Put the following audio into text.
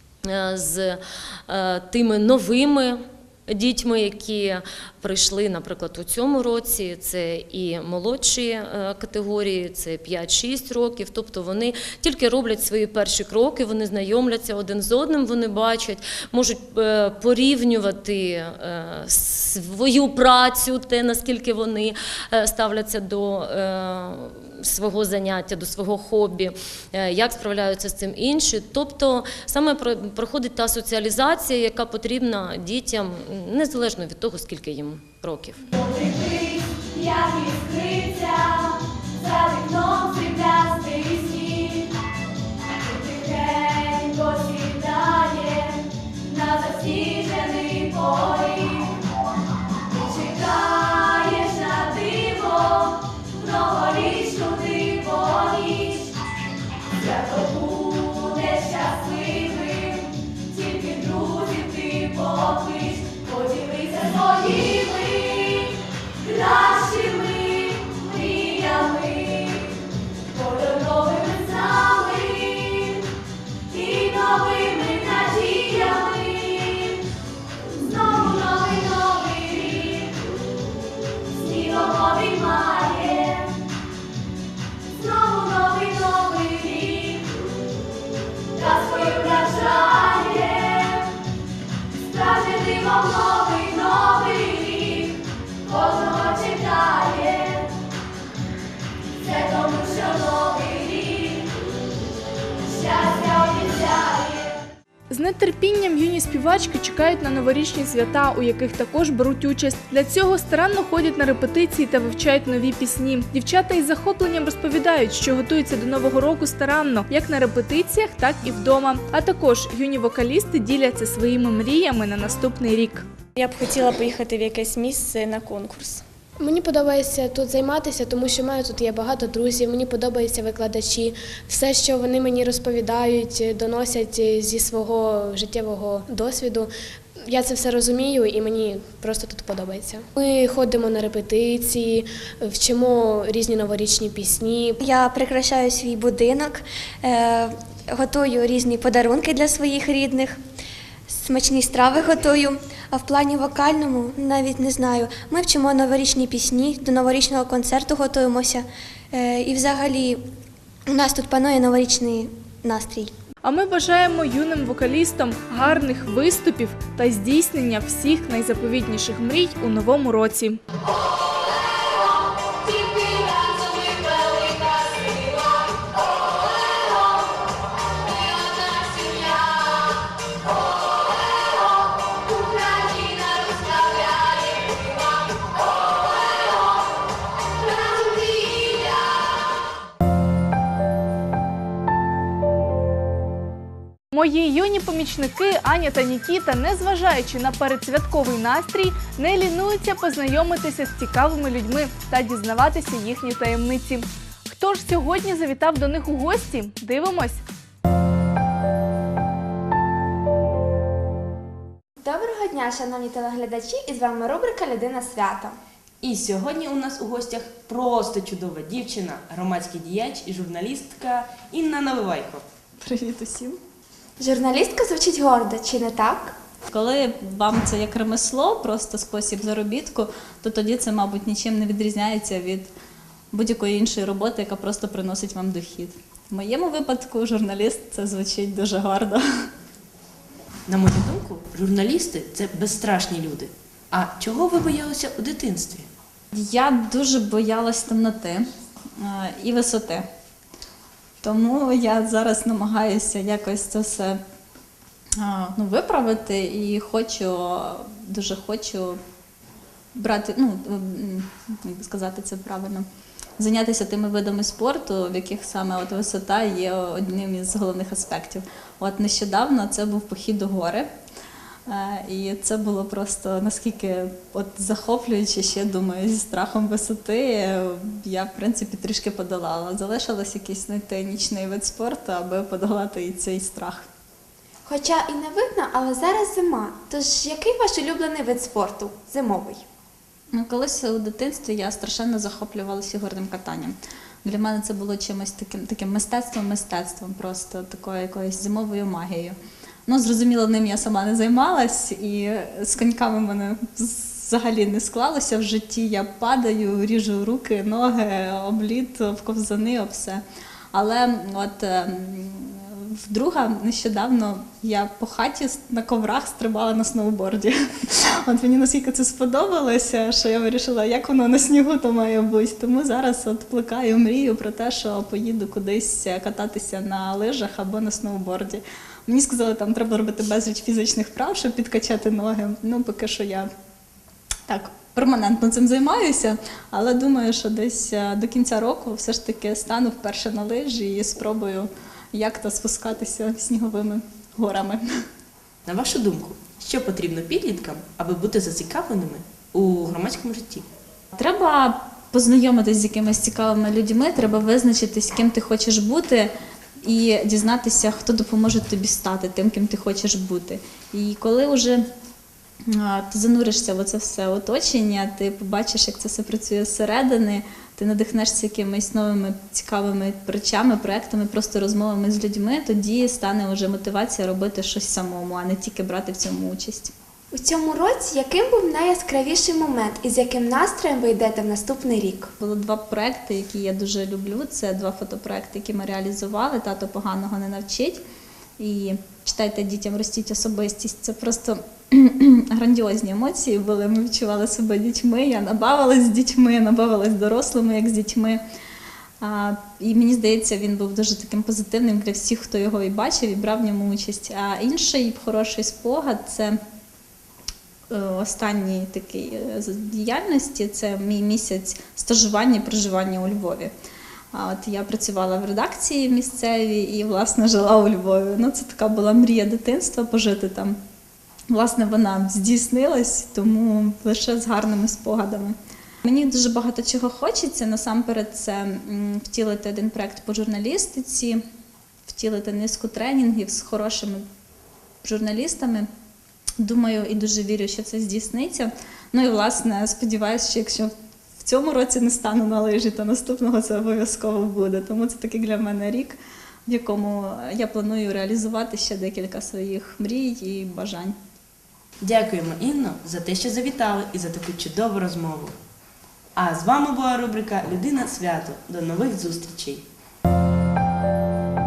з е, тими новими дітьми, які прийшли, наприклад, у цьому році. Це і молодші е, категорії, це 5-6 років. Тобто вони тільки роблять свої перші кроки, вони знайомляться один з одним, вони бачать, можуть е, порівнювати е, свою працю, те наскільки вони е, ставляться до. Свого заняття, до свого хобі, е, як справляються з цим інші. Тобто саме про- проходить та соціалізація, яка потрібна дітям незалежно від того, скільки їм років. Як за вікном. З нетерпінням юні співачки чекають на новорічні свята, у яких також беруть участь. Для цього старанно ходять на репетиції та вивчають нові пісні. Дівчата із захопленням розповідають, що готуються до нового року старанно, як на репетиціях, так і вдома. А також юні вокалісти діляться своїми мріями на наступний рік. Я б хотіла поїхати в якесь місце на конкурс. Мені подобається тут займатися, тому що мене тут є багато друзів. Мені подобаються викладачі. Все, що вони мені розповідають, доносять зі свого життєвого досвіду. Я це все розумію і мені просто тут подобається. Ми ходимо на репетиції, вчимо різні новорічні пісні. Я прикрашаю свій будинок, е, готую різні подарунки для своїх рідних, смачні страви готую. А в плані вокальному навіть не знаю. Ми вчимо новорічні пісні, до новорічного концерту готуємося. Е, і взагалі у нас тут панує новорічний настрій. А ми бажаємо юним вокалістам гарних виступів та здійснення всіх найзаповітніших мрій у новому році. Помічники Аня та Нікіта, незважаючи на передсвятковий настрій, не лінуються познайомитися з цікавими людьми та дізнаватися їхні таємниці. Хто ж сьогодні завітав до них у гості? Дивимось. Доброго дня, шановні телеглядачі, і з вами рубрика Людина свята. І сьогодні у нас у гостях просто чудова дівчина, громадський діяч і журналістка Інна Наливайко. Привіт усім. Журналістка звучить гордо, чи не так? Коли вам це як ремесло, просто спосіб заробітку, то тоді це, мабуть, нічим не відрізняється від будь-якої іншої роботи, яка просто приносить вам дохід. В моєму випадку журналіст це звучить дуже гордо. На мою думку, журналісти це безстрашні люди. А чого ви боялися у дитинстві? Я дуже боялась темноти е, і висоти. Тому я зараз намагаюся якось це все ну, виправити і хочу, дуже хочу брати, ну, як сказати це правильно, зайнятися тими видами спорту, в яких саме от висота є одним із головних аспектів. От нещодавно це був похід до гори. Е, І це було просто наскільки от захоплююче, ще думаю, зі страхом висоти я в принципі трішки подолала. Залишилось якийсь знайти нічний вид спорту, аби подолати і цей страх. Хоча і не видно, але зараз зима. Тож який ваш улюблений вид спорту? Зимовий. Ну, колись у дитинстві я страшенно захоплювалася горним катанням. Для мене це було чимось таким таким мистецтвом, мистецтвом, просто такою якоюсь зимовою магією. Ну, зрозуміло, ним я сама не займалась, і з коньками в мене взагалі не склалося в житті. Я падаю, ріжу руки, ноги, обліт, в ковзани, об все. Але от ем, вдруга нещодавно я по хаті на коврах стрибала на сноуборді. От мені наскільки це сподобалося, що я вирішила, як воно на снігу то має бути. Тому зараз от плекаю мрію про те, що поїду кудись кататися на лижах або на сноуборді. Мені сказали, там треба робити безліч фізичних вправ, щоб підкачати ноги. Ну, поки що я так перманентно цим займаюся, але думаю, що десь е, до кінця року все ж таки стану вперше на лижі і спробую як-то спускатися сніговими горами. На вашу думку, що потрібно підліткам, аби бути зацікавленими у громадському житті? Треба познайомитись з якимись цікавими людьми, треба визначитись, ким ти хочеш бути, і дізнатися, хто допоможе тобі стати тим, ким ти хочеш бути. І коли вже ти зануришся в це все оточення, ти побачиш, як це все працює зсередини, ти надихнешся якимись новими цікавими речами, проектами, просто розмовами з людьми, тоді стане вже мотивація робити щось самому, а не тільки брати в цьому участь. У цьому році яким був найяскравіший момент і з яким настроєм ви йдете в наступний рік? Було два проекти, які я дуже люблю. Це два фотопроекти, які ми реалізували. Тато поганого не навчить. І читайте дітям, ростіть особистість. Це просто грандіозні емоції були. Ми відчували себе дітьми. Я набавилась з дітьми, набавилась дорослими, як з дітьми. А, і мені здається, він був дуже таким позитивним для всіх, хто його і бачив, і брав в ньому участь. А інший хороший спогад це останній такий е, діяльності це мій місяць стажування і проживання у Львові. А от я працювала в редакції місцевій і, власне, жила у Львові. Ну, це така була мрія дитинства пожити там. Власне, вона здійснилась, тому лише з гарними спогадами. Мені дуже багато чого хочеться. Насамперед, це втілити один проект по журналістиці, втілити низку тренінгів з хорошими журналістами. Думаю і дуже вірю, що це здійсниться. Ну і власне сподіваюся, що якщо в цьому році не стану на лижі, то наступного це обов'язково буде. Тому це такий для мене рік, в якому я планую реалізувати ще декілька своїх мрій і бажань. Дякуємо, Інно, за те, що завітали і за таку чудову розмову. А з вами була рубрика Людина свято. До нових зустрічей!